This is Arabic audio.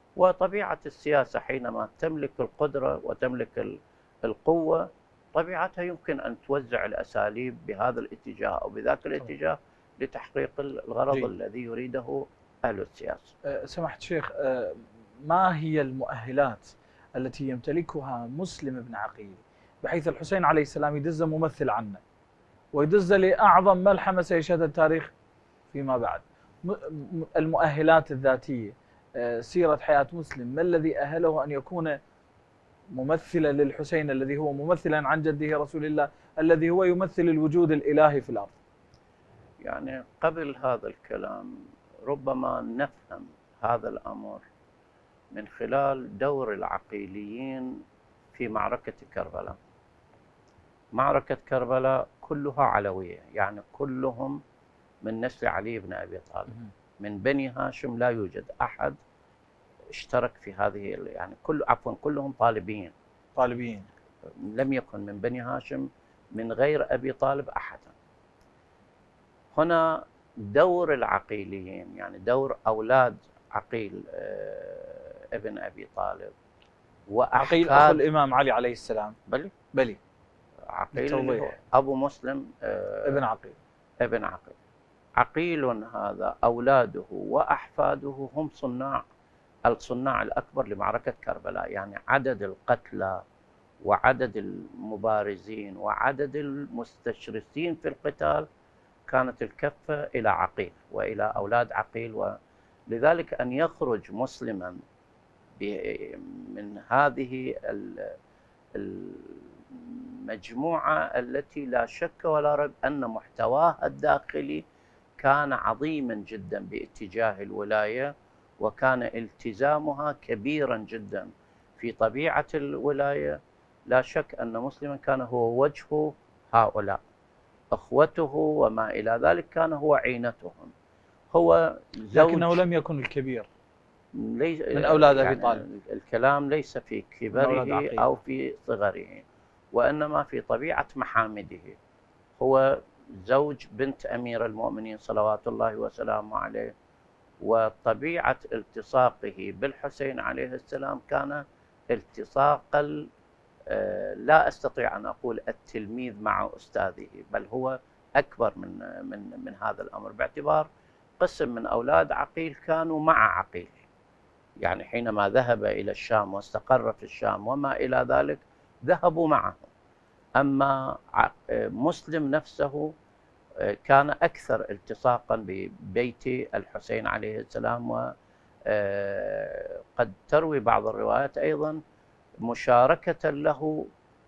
وطبيعة السياسة حينما تملك القدرة وتملك القوة طبيعتها يمكن أن توزع الأساليب بهذا الاتجاه أو بذاك الاتجاه. لتحقيق الغرض جي. الذي يريده أهل السياسة. أه، سمحت شيخ أه، ما هي المؤهلات التي يمتلكها مسلم بن عقيل؟ بحيث الحسين عليه السلام يدز ممثل عنه ويدز لأعظم ملحمة سيشهدها التاريخ فيما بعد. المؤهلات الذاتية آه، سيرة حياة مسلم ما الذي أهله أن يكون ممثلا للحسين الذي هو ممثلا عن جده رسول الله الذي هو يمثل الوجود الإلهي في الأرض؟ يعني قبل هذا الكلام ربما نفهم هذا الأمر من خلال دور العقيليين في معركة كربلاء. معركة كربلاء كلها علوية يعني كلهم من نسل علي بن أبي طالب. من بني هاشم لا يوجد أحد اشترك في هذه يعني كل عفوا كلهم طالبين. طالبين. لم يكن من بني هاشم من غير أبي طالب أحدا. هنا دور العقيليين يعني دور أولاد عقيل آه، ابن أبي طالب عقيل أخو الإمام علي عليه السلام. بلي؟ بلي. عقيل أبو مسلم آه، ابن عقيل. ابن عقيل. عقيل هذا أولاده وأحفاده هم صناع الصناع الأكبر لمعركة كربلاء يعني عدد القتلى وعدد المبارزين وعدد المستشرسين في القتال كانت الكفة إلى عقيل وإلى أولاد عقيل ولذلك أن يخرج مسلما من هذه المجموعة التي لا شك ولا ريب أن محتواها الداخلي كان عظيما جدا باتجاه الولاية وكان التزامها كبيرا جدا في طبيعة الولاية. لا شك أن مسلما كان هو وجه هؤلاء. أخوته وما إلى ذلك كان هو عينتهم. هو زوج لكنه لم يكن الكبير. ليس من أولاد يعني أبي طالب. الكلام ليس في كبره أو في صغره وإنما في طبيعة محامده. هو زوج بنت أمير المؤمنين صلوات الله وسلامه عليه وطبيعة التصاقه بالحسين عليه السلام كان التصاق لا أستطيع أن أقول التلميذ مع استاذه بل هو أكبر من من من هذا الأمر. باعتبار قسم من أولاد عقيل كانوا مع عقيل. يعني حينما ذهب إلى الشام واستقر في الشام وما إلى ذلك ذهبوا معه. أما مسلم نفسه آه، كان أكثر التصاقا ببيت الحسين عليه السلام وقد آه، تروي بعض الروايات أيضا مشاركة له